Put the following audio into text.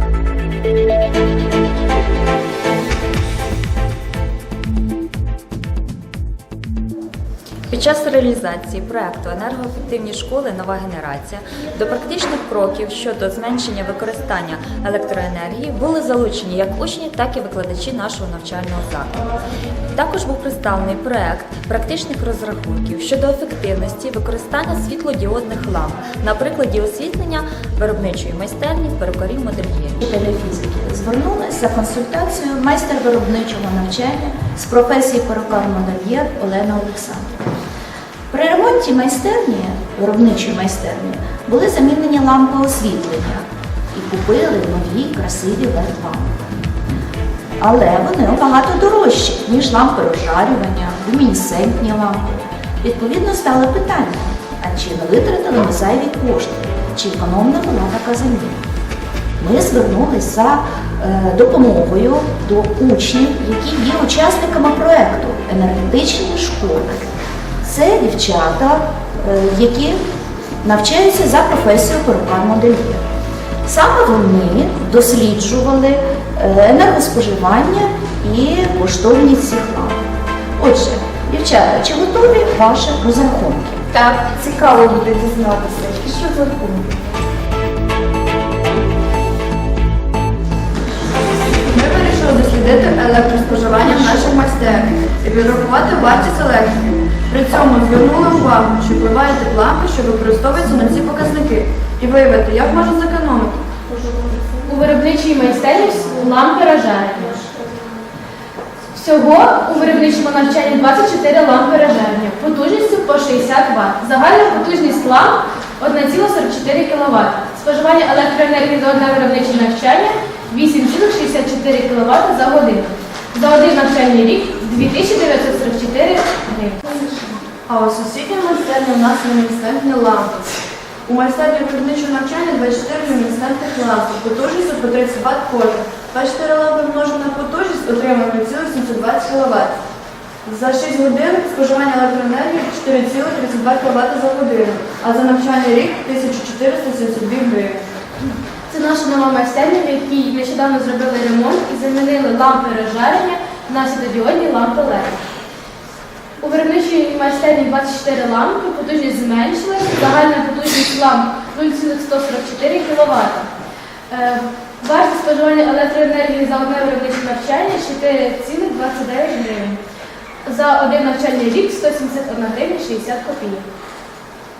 you. Час реалізації проекту енергоефективні школи Нова генерація до практичних кроків щодо зменшення використання електроенергії були залучені як учні, так і викладачі нашого навчального закладу. Також був представлений проект практичних розрахунків щодо ефективності використання світлодіодних ламп на прикладі освітлення виробничої майстерні перукарів модельєрів. Вчителя фізики звернулася за консультацією майстер виробничого навчання з професії перукар-модельєр Олена Олександрівна. Ремонті майстерні, виробничої майстерні, були замінені лампи освітлення і купили нові красиві LED-лампи. Але вони набагато дорожчі, ніж лампи розжарювання, люмінесцентні лампи. Відповідно, стало питання, а чи не витратили ми зайві кошти, чи економна була така заміна? Ми звернулися за е, допомогою до учнів, які є учасниками проєкту енергетичні школи. Це дівчата, е, які навчаються за професією перукар-модельєр. Саме вони досліджували е, енергоспоживання і коштовність цих ламп. Отже, дівчата, чи готові ваші розрахунки? Так, цікаво буде дізнатися, що за пункт. Ми вирішили дослідити електроспоживання в наших майстернях і підрахувати вартість електрики. При цьому звернули увагу, що впливає лампи, що використовуються на ці показники, і виявити, як можна зекономити. У виробничій майстерні лампи розжарення. Всього у виробничому навчанні 24 лампи розжарення, потужністю по 60 Вт. Загальна потужність ламп 1,44 кВт. Споживання електроенергії за одне виробниче навчання 8,64 кВт за годину. За один навчальний рік 2944 гривень. А у сусідній майстерні у нас люмінесцентні лампи. У майстерні виробничого навчання 24 люмінесцентних лампи, потужністю по 30 Вт кожен. 24 лампи множимо на потужність отримаємо 0,720 кВт. За 6 годин споживання електроенергії 4,32 кВт за годину, а за навчальний рік 1472 гривень. Це наша нова майстерня, в якій нещодавно зробили ремонт і замінили лампи розжарення на світодіодні лампи LED. У виробничій майстерні 24 лампи, потужність зменшилась, загальна потужність ламп 0,144 кВт. Вартість споживання електроенергії за одне виробниче навчання 4,29 гривень. За один навчальний рік 171 гривня 60 копійок.